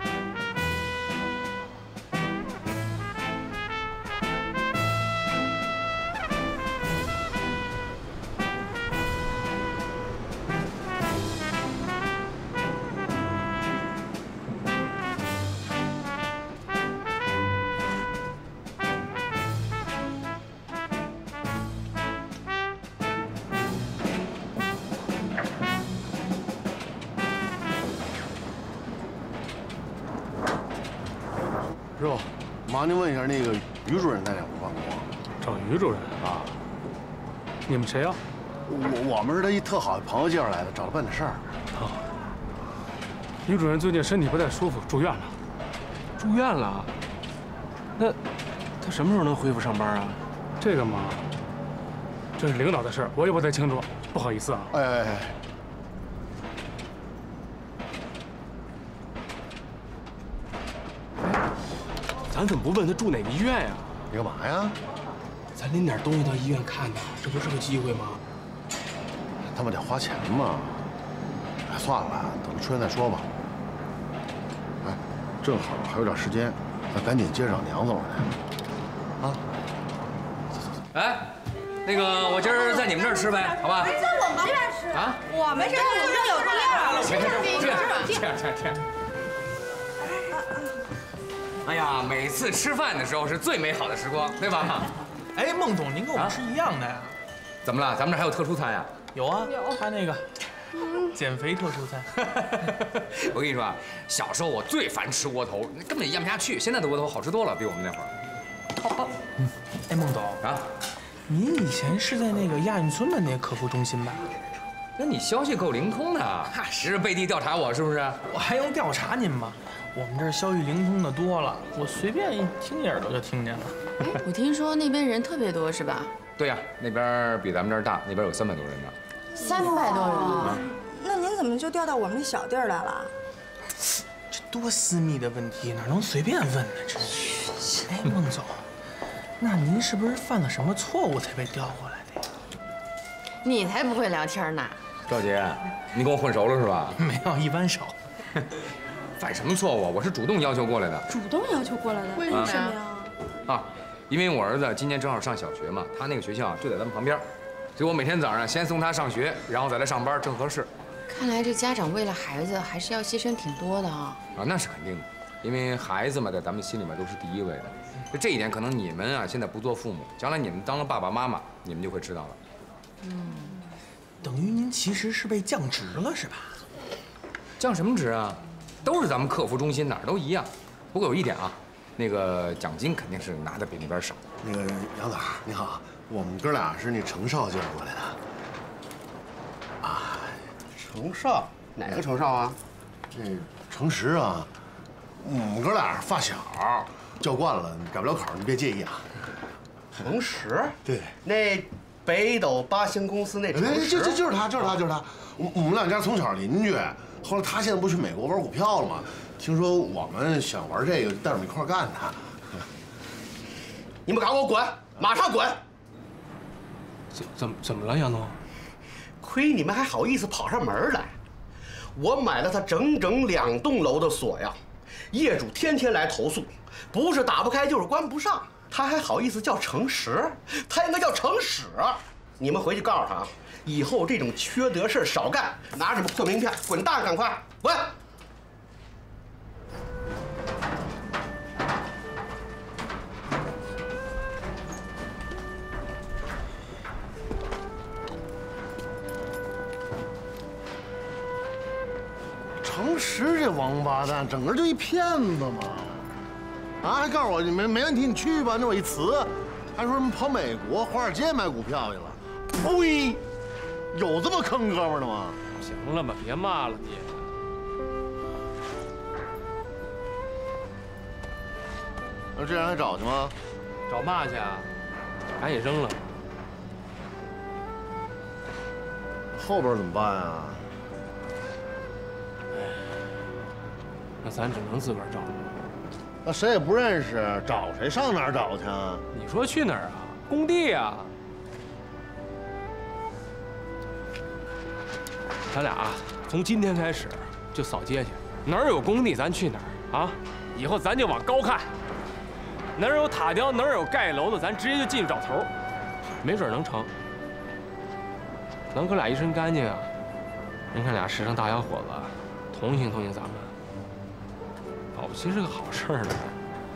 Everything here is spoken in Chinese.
麻烦您问一下那个于主任在哪屋办公啊？找于主任啊？你们谁啊、我我们是他一特好的朋友介绍来的，找他办点事儿。啊？于主任最近身体不太舒服，住院了。住院了？那他什么时候能恢复上班啊？这个嘛，这是领导的事儿，我也不太清楚，不好意思啊。哎哎哎，咱怎么不问他住哪个医院呀？你干嘛呀？咱拎点东西到医院看他，这不是个机会吗？他们得花钱嘛。哎，算了，等他出院再说吧。哎，正好还有点时间，咱赶紧接着找娘子们去。啊，哎，那个我今儿在你们这儿吃呗，好吧？在我们这儿吃啊？我们这儿我们这儿有地儿。这样这样这样。哎呀，每次吃饭的时候是最美好的时光，对吧？哎，孟总，您跟我们是一样的呀？怎么了？咱们这还有特殊餐呀？有啊，有他那个减肥特殊餐。我跟你说啊，小时候我最烦吃窝头，根本咽不下去。现在的窝头好吃多了，比我们那会儿。好哎，孟总啊，您以前是在那个亚运村的那个客服中心吧？那你消息够灵通的，时时背地调查我是不是？我还用调查您吗？我们这儿消息灵通的多了，我随便一听耳朵就听见了。哎 我听说那边人特别多，是吧？对呀、那边比咱们这儿大，那边有三百多人呢。三百多人啊！那您怎么就调到我们这小地儿来了？这多私密的问题，哪能随便问呢？这是。哎，孟总，那您是不是犯了什么错误才被调过来的呀？你才不会聊天呢！赵杰，你跟我混熟了是吧？没有，一般熟。犯什么错误？我是主动要求过来的。主动要求过来的，为啊什么呀？啊，因为我儿子今年正好上小学嘛，他那个学校就在咱们旁边，所以我每天早上先送他上学，然后再来上班，正合适。看来这家长为了孩子还是要牺牲挺多的啊。啊，那是肯定的，因为孩子嘛，在咱们心里面都是第一位的。就这一点，可能你们啊现在不做父母，将来你们当了爸爸妈妈，你们就会知道了。嗯，等于您其实是被降职了是吧？降什么职啊？都是咱们客服中心，哪儿都一样。不过有一点啊，那个奖金肯定是拿的比那边少。那个杨总你好，我们哥俩是那程少介绍过来的。啊，程少，哪个程少啊？这程实啊，我们哥俩发小，叫惯了，改不了口，你别介意啊。程实？对，那北斗八星公司那程哎，实，就就就是他，就是他，就是他。我我们两家从小邻居，后来他现在不去美国玩股票了吗？听说我们想玩这个，带我们一块儿干他。你们赶快给我滚，马上滚！怎怎么怎么了，杨总？亏你们还好意思跑上门来！我买了他整整两栋楼的锁呀，业主天天来投诉，不是打不开就是关不上，他还好意思叫诚实？他应该叫诚实！你们回去告诉他啊，以后这种缺德事少干，拿什么破名片滚蛋，赶快滚！程实这王八蛋，整个就一骗子嘛！啊，还告诉我你没没问题，你去吧。那我一辞，还说什么跑美国、华尔街买股票去了。呸！有这么坑哥们儿的吗？行了吧，别骂了你。那这人还找去吗？找嘛去啊？赶紧扔了。后边怎么办啊？那咱只能自个儿找。那谁也不认识，找谁上哪儿找去啊？你说去哪儿啊？工地啊。咱俩从今天开始就扫街去，哪儿有工地咱去哪儿啊！以后咱就往高看，哪儿有塔吊，哪儿有盖楼的，咱直接就进去找头，没准能成。咱哥俩一身干净啊，人看俩时尚大小伙子，同情同情咱们，保不齐是个好事儿呢。